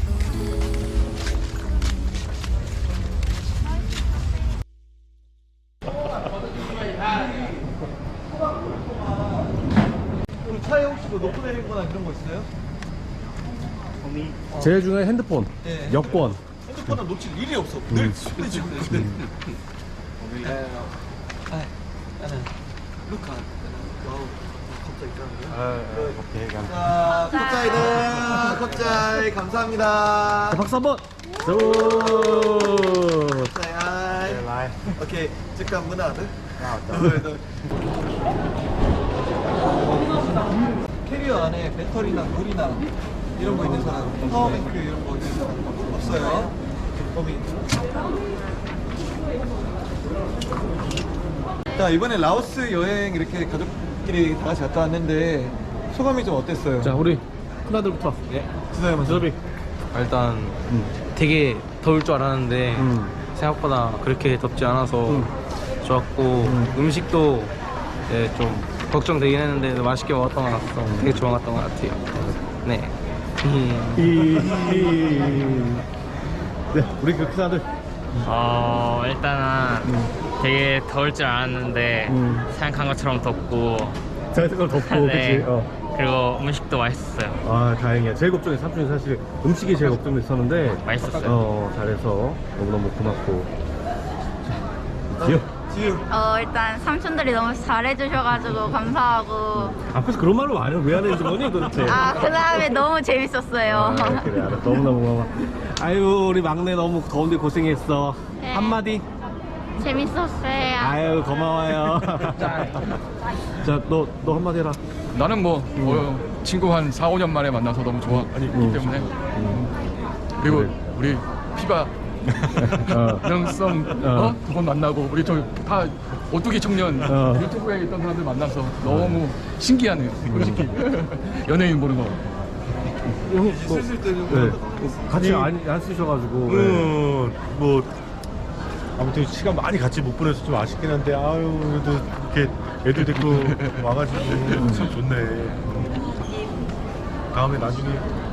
제일 중요한 핸드폰 네. 여권 핸드폰은 놓칠 일이 없어. 늘 손에 쥐고 있는데. 아, 나는 루카. 와우. 갑자기 짱이야. 오케이 자, 컵자이는 컵자이 감사합니다. 박수 한 번 오 컵자이. 오케이. 잠깐 문 하나. 둘, 둘. 캐리어 안에 배터리나 물이나 이런 거 있는 사람, 파워뱅크 이런 거 있는 사람 없어요. 범이. 자 이번에 라오스 여행 이렇게 가족끼리 다 같이 갔다 왔는데 소감이 좀 어땠어요? 자 우리 큰아들부터 주사요 먼저. 저비 일단 되게 더울 줄 알았는데 음. 생각보다 그렇게 덥지 않아서 좋았고 음. 식도 네, 좀 걱정되긴 했는데 맛있게 먹었던 것 같아서 되게 좋았던 것 같아요. 네. 네 우리 그 큰아들 어 일단은 되게 더울 줄 알았는데 음. 생각한 것처럼 덥고 잘 생각 덥고 네. 그치 어. 그리고 음식도 맛있었어요. 아 다행이야 제일 걱정이 삼촌이 사실 음식이 제일 걱정됐었는데 맛있었어요. 어 잘해서 너무너무 고맙고 자 지효 어, 일단 삼촌들이 너무 잘해주셔가지고 감사하고. 앞에서 그런 말을. 왜 안 해준 거니 도대체 아, 그 다음에 너무 재밌었어요. 아, 그래 알았어 너무너무 고마워 아유 우리 막내 너무 더운데 고생했어 네. 한마디 재밌었어요. 아유 고마워요 자너 너 한마디 해라 나는 뭐 어, 친구 한 4, 5년 만에 만나서 너무 좋았기 때문에 그리고 그래. 우리 피바 어. 명성 어. 어? 두번 만나고 우리 저다 오뚜기 청년 어. 유튜브에 있던 사람들 만나서 너무 신기하네요 솔직히 연예인 보는 거 형, 뭐, 네. 같이 안, 안 쓰셔가지고 네. 음, 뭐 아무튼 시간 많이 같이 못 보내서 좀 아쉽긴 한데 아유 그래도 이렇게 애들 데리고 와가지고 참 좋네. 다음에 나중에